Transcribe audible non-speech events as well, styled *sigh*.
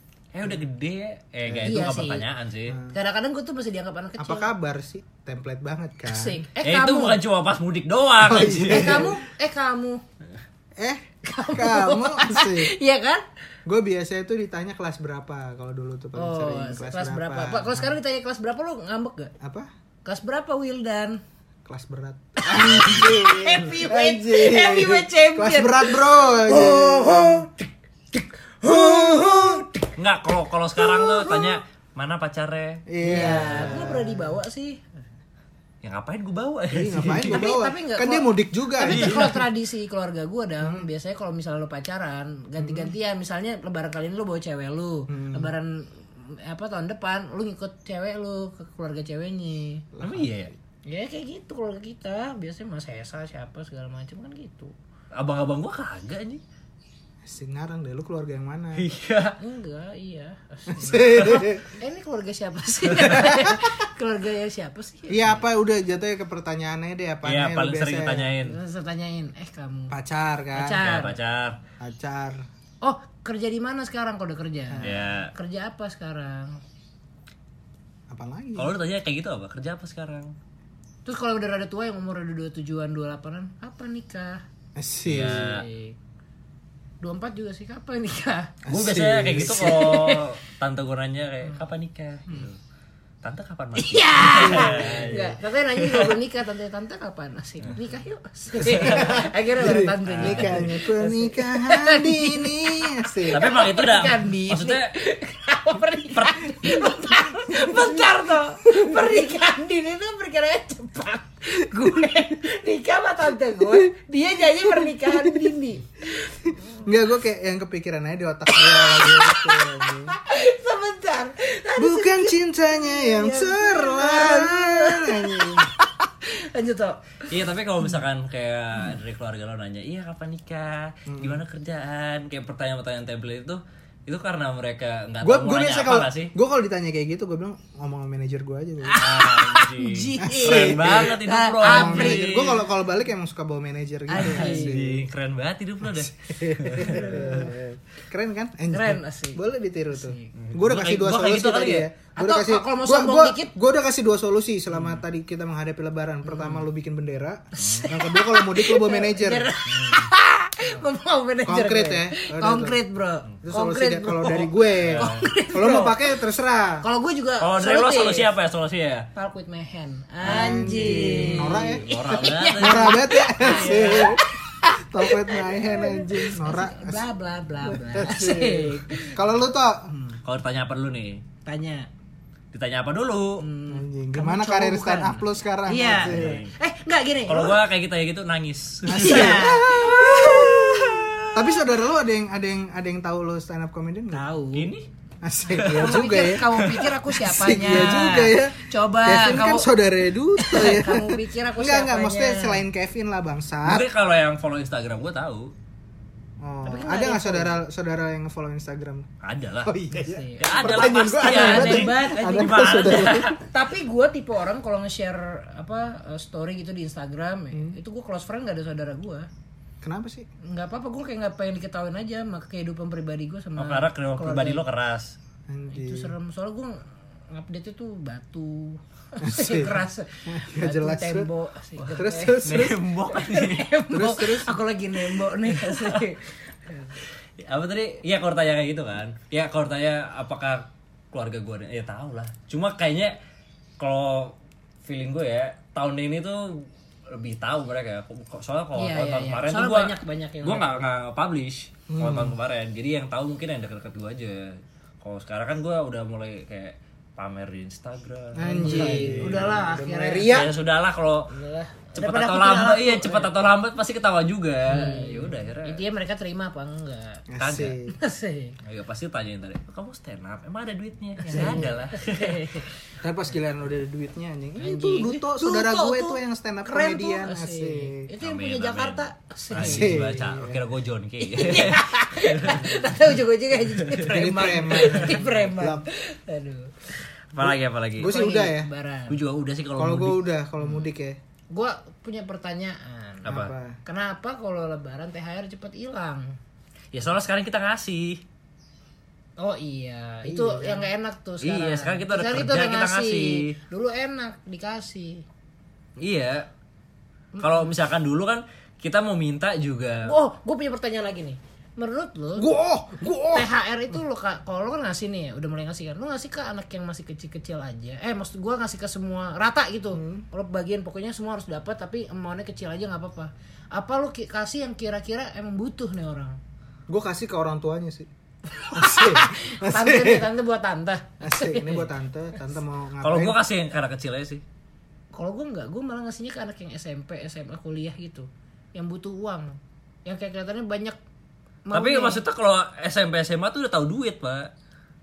Eh udah gede ya? Eh gak itu Iya gak sih. pertanyaan sih. Kadang-kadang gue tuh masih dianggap anak kecil. apa kabar sih template banget kan Asik. Eh, Eh, itu kamu. bukan cuma pas mudik doang anjir. Eh kamu, eh kamu. eh kamu sih *laughs* Iya kan? gue biasanya tuh ditanya kelas berapa kalau dulu tuh paling Oh, sering kelas, berapa? Pak, kalau sekarang ditanya kelas berapa lu ngambek gak? apa Kelas berapa Wildan? kelas berat Anjing. Heavyweight, Anjing. heavyweight champion. kelas berat bro Oh, Anjing. Enggak, kalau kalau sekarang *laughs* tuh tanya mana pacarnya? iya Aku nggak pernah dibawa sih. Ya ngapain gue bawa? Iya, Ih, ngapain gue Tapi- bawa tapi nggak- kan dia kalau- mudik juga Tapi anjing. kalau tradisi keluarga gue dong, biasanya kalau misalnya lo pacaran, ganti-gantian, misalnya lebaran kali ini lo bawa cewek lo, lebaran apa tahun depan lo ngikut cewek lo ke keluarga ceweknya. *laughs* Emang iya ya? Ya kayak gitu keluarga kita, biasanya Mas Hesa siapa segala macam kan gitu. Abang-abang gue kagak anjing. *laughs* Asik, ngarang deh lu keluarga yang mana Iya. Enggak, iya. Eh Sih. ini keluarga siapa sih? keluarga siapa sih? iya apa udah jatuhnya ke pertanyaannya deh apa ya Iya, paling sering ditanyain. Saya tanyain, eh kamu pacar kan Ya, pacar. pacar. pacar Oh kerja di mana sekarang? Kalau udah kerja? Ya. Kerja apa sekarang? apa lagi Kalau lu tanya kayak gitu apa? Kerja apa sekarang? Terus kalau udah rada Iya. tua yang umur udah dua tujuan dua delapanan, apa nikah? sih Ya. Eh, 24 juga sih kapan nikah? gue biasanya kayak *laughs* gitu kalau tante gue nanya kayak kapan nikah gitu. tante *laughs* kapan mati Iya. Enggak, tante nanya juga belum nikah, tante tante kapan asik nikah yuk. Asik. Akhirnya baru tante *laughs* nikah. Nikahnya pernikahan dini Asik. tapi emang itu udah Pernikahan dini. *laughs* maksudnya Kenapa pernikahan? Bentar, bentar tuh. Pernikahan dini itu perkiranya cepat. Gue nikah sama tante gue, dia jadi pernikahan dini. Enggak gue kayak yang kepikiran aja di otak gue lagi gitu. Sebentar. Bukan cintanya yang terlarang Lanjut tuh. iya tapi kalau misalkan kayak dari keluarga lo nanya iya kapan nikah gimana kerjaan kayak pertanyaan-pertanyaan template itu itu karena mereka nggak Gue tahu gue mau nanya biasa apa kalau *laughs* nggak sih gue kalau ditanya kayak gitu gue bilang ngomong sama manajer gue aja gue. Anjing. Ah, keren banget hidup lo Apri. anjing. Gue kalau kalau balik emang suka bawa manajer gitu. Anjing, keren banget hidup lo *laughs* deh Keren kan? Anjing. Keren, asik. Boleh ditiru tuh. Gue udah Gua kasih kayak- dua gua kayak solusi gitu kali tadi ya? ya. Gue udah Atau kasih kalau mau gua- sombong gua- dikit? Hmm. gua udah kasih dua solusi selama tadi kita menghadapi lebaran. Pertama lu bikin *laughs* bendera, yang kedua kalau mudik lu bawa manajer. *laughs* Ngomong manajer Konkret gue. ya. Udah tuh. Konkret, Bro. Itu solusi Konkret. deh bro. kalau dari gue. Kalau mau pakai terserah. Kalau gue juga kalau dari lo solusi apa ya solusi ya Talk with my hand. Anjing. Norak ya. Iya. *laughs* moral banget Norak banget *laughs* ya. Asik. Topet my hand anjing. Norak. Bla bla bla *laughs* bla. Asik. Asik. Kalau lu tuh Hmm. kalau ditanya apa dulu nih *laughs* Tanya. ditanya apa dulu Hmm, Anjing, gimana karir stand up lu sekarang? Iya. Asik. Eh, enggak gini. kalau gua kayak kita ya gitu nangis Iya. Tapi saudara lu ada yang ada yang ada yang tahu lu stand up comedian enggak? Tahu. gini Asik ya Kamu juga pikir, ya. Kamu pikir aku siapanya? Iya juga ya. Coba Kevin kamu kan saudara Duto ya. *laughs* Kamu pikir aku Enggak, enggak, siapanya? maksudnya selain Kevin lah bangsat. mungkin kalau yang follow instagram gua tahu Oh, kan ada nggak saudara saudara yang follow Instagram? ada lah Oh iya. iya. Ya ada lah Pertanyaan gua pasti ada. aneh Ada anjing. banget. Ada anjing. nggak saudara? Tapi gue tipe orang kalau nge-share apa eh, story gitu di Instagram, Hmm. ya, itu gue close friend gak ada saudara gue. Kenapa sih? Nggak apa-apa, gue kayak nggak pengen diketahuin aja sama kehidupan pribadi gue sama Oh, karena kehidupan pribadi lo keras. itu Anjing. serem soalnya gue update itu *laughs* batu Asik. keras batu Nggak jelas, Bro. tembok asik. Terus terus terus. Nembok anjing. Tembok. aku lagi nembok *laughs* nih asik. Apa tadi? Iya, kalau tanya kayak gitu kan. Ya, kalau tanya apakah keluarga gua ada? Ya tahu lah. Cuma kayaknya kalau feeling gue ya, tahun ini tuh lebih tahu mereka. Soalnya kalau Iya, kalau iya, tahun iya. kemarin tuh Soalnya gua banyak- banyak yang- Hmm. gua nggak nggak publish kalau tahun kemarin. Jadi yang tahu mungkin yang deket-deket gua aja. Kalau sekarang kan gua udah mulai kayak pamer di Instagram. Anjir. udahlah akhirnya Ria Ya sudahlah kalau udahlah cepat Daripada atau aku ya. tidak lambat laku. iya cepat atau lambat pasti ketawa juga Hmm. ya udah akhirnya intinya mereka terima apa enggak Iya. kagak Asik. asik Ayo Iya, pasti tanyain tadi, kamu stand up, emang ada duitnya? Iya. Ya ada lah Tapi pas giliran udah ada duitnya anjing. Ih, Itu Anjing. Duto, saudara Duto gue tuh tuh yang stand up keren tuh comedian. Asik. asik itu yang punya Amin, amin. Jakarta asik Iya. Asik baca, kira gue John K tak tahu juga juga ya, jadi preman preman. jadi preman aduh *laughs* Iya, Apalagi, apalagi Gue sih udah ya. Baran. Gue juga udah sih kalau Kalau gue mudik Hmm. udah, kalau mudik ya. gue punya pertanyaan Apa? Apa? Kenapa kalau lebaran THR cepet hilang? Ya soalnya sekarang kita ngasih Oh iya, itu yang gak enak tuh sekarang. Iya, sekarang kita udah kerja, kita ngasih. Dulu enak dikasih. Iya Kalau misalkan dulu kan kita mau minta juga Oh, gue punya pertanyaan lagi nih. Menurut lo, Gue oh, gue oh. THR itu lo ka- kalau lo kan ngasih nih, ya, udah mulai ngasih kan. Lo ngasih ke anak yang masih kecil-kecil aja. Eh, maksud gue ngasih ke semua rata gitu. Kalau bagian pokoknya semua harus dapat, tapi amountnya kecil aja nggak apa-apa. Apa lo ki- kasih yang kira-kira emang butuh nih *laughs* orang? Gue kasih ke orang tuanya *laughs* sih. Asik. Tante nih, tante buat tante. Asik. Ini buat tante, tante mau ngapain? Kalau gue kasih yang karena kecil aja sih kalau gue nggak gue malah ngasihnya ke anak yang SMP SMA kuliah gitu yang butuh uang yang kayak kelihatannya banyak Tapi maunya. maksudnya kalau SMP SMA tuh udah tahu duit pak